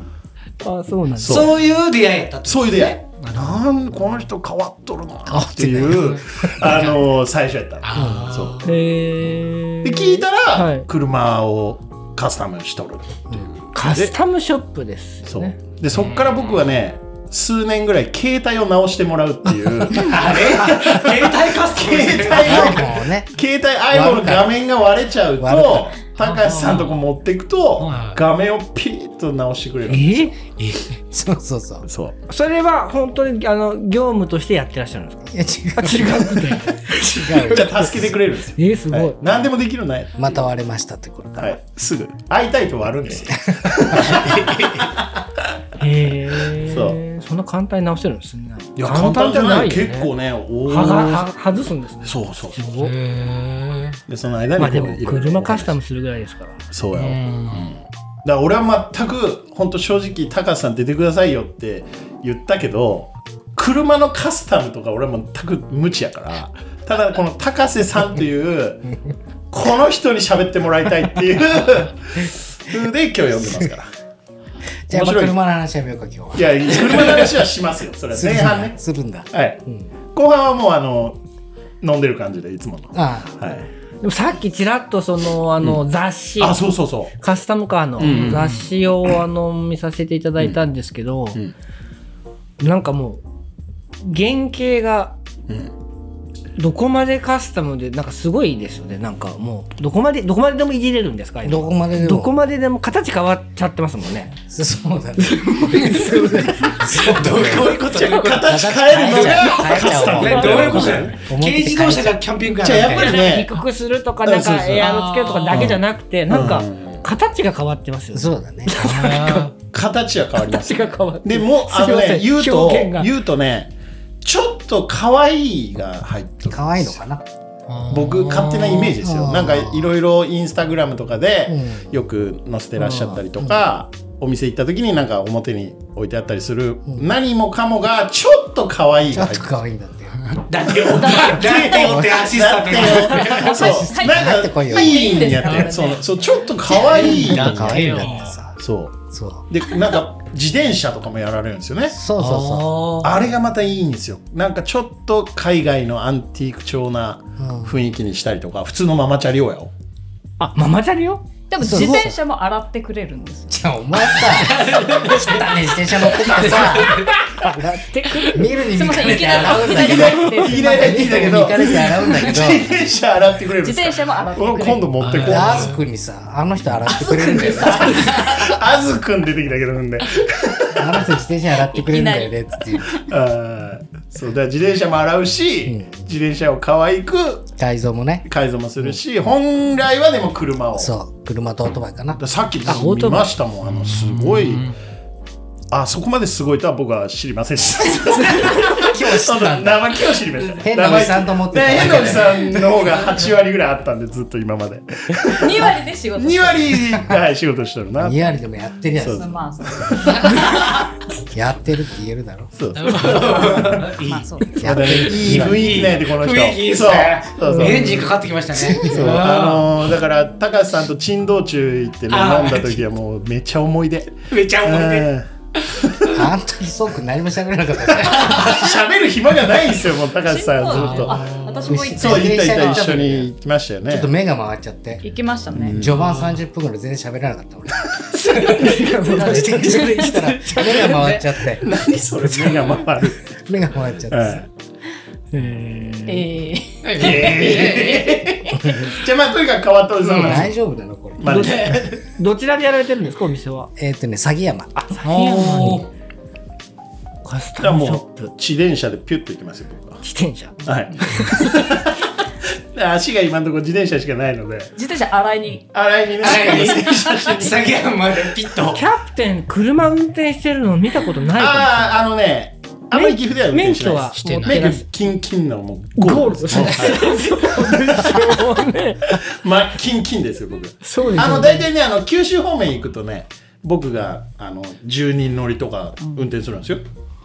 とあ、そうなんです。そういう出会いだったそういう出会いなんこの人変わっとるなっていうあの最初やったのそうえー。で聞いたら、はい車をカスタムしとるカスタムショップですそよう、ね。でそっから僕はね数年ぐらい携帯を直してもらうっていう あれ携帯カスタム携帯はい、をもうね。携帯 iPhone の画面が割れちゃう割れと高橋さんとこ持ってくとはい画面をピリッと直してくれるえ そうそうそう。そうそれは本当にあの業務としてやってらっしゃるんですかいや、違う。違うんだよ。違うじゃあ助けてくれるんですよえー、すごい、はい、何でもできるのね、また割れましたってこれかはら。い、すぐ会いたいと割るんですよへそえそんな簡単に直せるんですねいや簡単じゃないよね結構ねおはがは外すんですねそうそうすごいでその間にまあでこもういろいろ車カスタムするぐらいですからそうやろ、うんだから俺は全く本当正直高橋さん出てくださいよって言ったけど車のカスタムとか俺は全く無知やからただこの高瀬さんと いうこの人に喋ってもらいたいっていうで今日呼んでますからじゃ面あ、まあ白い車の話やめようか、今日は。いや車の話はしますよそれはする前ん半ねだ。するんだ。はい、後半はもうあの飲んでる感じでいつものああ。はいでもさっきちらっとそのあの雑誌、あそうそうそうカスタムカーの雑誌をあの見させていただいたんですけど、なんかもう原型がどこまでカスタムでなんかすごいですよねなんかもうどこまでどこまででもいじれるんですか今どこまででもどこまででも形変わっちゃってますもんねそうだね。そうだね。どういうこと形変えるのが変えちゃおうね、どういうことだよ思い軽切り自動車がキャンピングカーじゃあやっぱりね低くするとかなんそうそうかそうエアのつけるとかだけじゃなくてなんか形が変わってますよねそうだね。形は変わります形が変わってでもあのねすい言まうせんと表現が言うとねちょっと可愛いが入ってる可愛いのかな。僕勝手なイメージですよなんかいろいろインスタグラムとかでよく載せてらっしゃったりとか、お店行った時になんか表に置いてあったりする、何もかもがちょっと可愛いちょがっ入とってる可愛いんだってよ。だっておだっておってアシスタントだってそうなんかいいんやってそうそうちょっと可愛い可愛いんだってさ。そうそう。でなんか自転車とかもやられるんですよねそうそうそあれがまたいいんですよなんかちょっと海外のアンティーク調な雰囲気にしたりとか普通のママチャリをやをあママチャリよでも自転車も洗ってくれるんですう。じゃあお前さ、汚ね自転車乗ってたらさ、見るすに見みまかせんれいきてな洗うんりだけど、いきなり入ってきた見けるどに見かれて洗うんだけど自、転車洗ってくれるんです自か転車も洗ってくれ俺る 今度持ってこうでアズくんにさ、あの人洗ってくれるんだよね。あずくん出てきたけどんであの人自転車洗ってくれるんだよねっつっていうあーそうだから自転車も洗うし、自転車を可愛く改造もね。改造もするし、本来はでも車をだかそう、車とオートバイかな。らさっきオート見バイましたもんあのすごいあそこまですごいとは僕は知りませんで したたん生気を知りました変なおじさんと思ってたた変なおじさんの方が8割ぐらいあったんでずっと今まで2割で仕事2割はい仕事してるな2割でもやってるやそうつ。まあそうやってるって言えるだろ。そう まあそうやってる。いい雰囲気ねでこの人雰囲気いいっすねそうそうそうエンジンかかってきましたねそうあのーだから高橋さんと珍道中行ってねあー飲んだ時はもうめっちゃ思い出めっちゃ思い出あん時そうくん何も喋らな かったから。喋る暇がないんですよもう高橋さんずっとあ私も行っそうて行った行った自転車で行った一緒に行きましたよちょっねと目が回っちゃって。行きましたね序盤30分ぐらい全然喋らなかった俺。自転車で来たら目が回っち ゃって。何それ目が回る目が回っちゃってはさい。ええじゃあまあとにかく変わったおじさんなんです大丈夫なのこれ。まあねどちらでやられてるんですかお店はえっとね、詐欺山。カスじゃタあムショッもプう自転車でピュッと行きますよ僕は自転車はい 足が今のところ自転車しかないので自転車洗いに洗いにね先はまでピッとキャプテン車運転してるの見たことないかあああのねあんまり岐阜では運転しないです免許は持ってない免許キンキンのもうもゴールゴですールそうねまあキンキンですよ僕そうですあのよ大体ねあの九州方面行くとね僕があの10人乗りとか運転するんですよ、